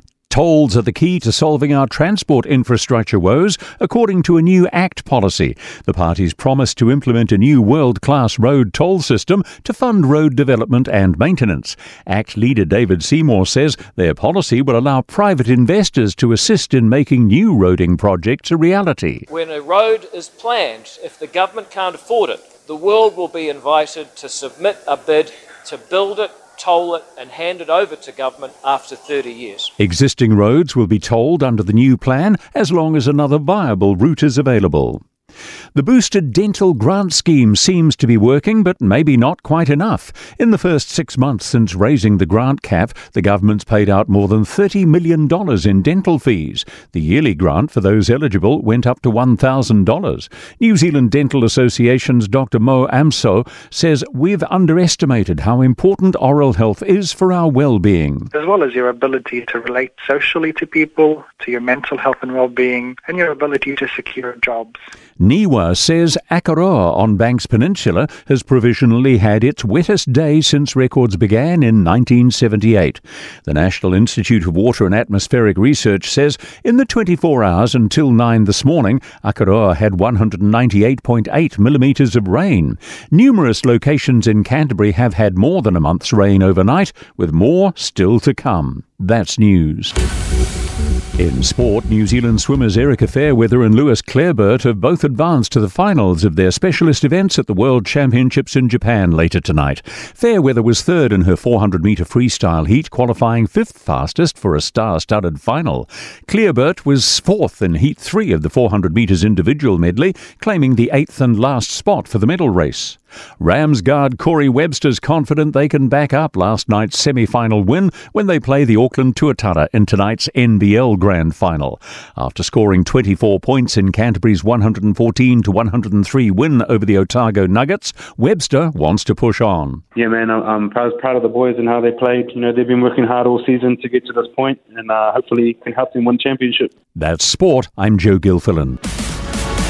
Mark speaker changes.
Speaker 1: Tolls are the key to solving our transport infrastructure woes, according to a new ACT policy. The party's promised to implement a new world class road toll system to fund road development and maintenance. ACT leader David Seymour says their policy will allow private investors to assist in making new roading projects a reality.
Speaker 2: When a road is planned, if the government can't afford it, the world will be invited to submit a bid to build it toll it and hand it over to government after 30 years.
Speaker 1: Existing roads will be tolled under the new plan as long as another viable route is available. The boosted dental grant scheme seems to be working, but maybe not quite enough. In the first six months since raising the grant cap, the government's paid out more than $30 million in dental fees. The yearly grant for those eligible went up to $1,000. New Zealand Dental Association's Dr. Mo Amso says we've underestimated how important oral health is for our well-being.
Speaker 3: As well as your ability to relate socially to people, to your mental health and well-being, and your ability to secure jobs.
Speaker 1: NIWA says Akaroa on Banks Peninsula has provisionally had its wettest day since records began in 1978. The National Institute of Water and Atmospheric Research says in the 24 hours until 9 this morning, Akaroa had 198.8 millimetres of rain. Numerous locations in Canterbury have had more than a month's rain overnight, with more still to come. That's news. In sport, New Zealand swimmers Erika Fairweather and Lewis Clareburt have both advanced to the finals of their specialist events at the World Championships in Japan later tonight. Fairweather was third in her 400 metre freestyle heat, qualifying fifth fastest for a star studded final. Clareburt was fourth in heat three of the 400 metres individual medley, claiming the eighth and last spot for the medal race. Rams guard Corey Webster's confident they can back up last night's semi final win when they play the Auckland Tuatara in tonight's NBL Grand Final. After scoring 24 points in Canterbury's 114 to 103 win over the Otago Nuggets, Webster wants to push on.
Speaker 4: Yeah, man, I'm proud, proud of the boys and how they played. You know, they've been working hard all season to get to this point, and uh, hopefully can help them win championship.
Speaker 1: That's sport. I'm Joe Gilfillan.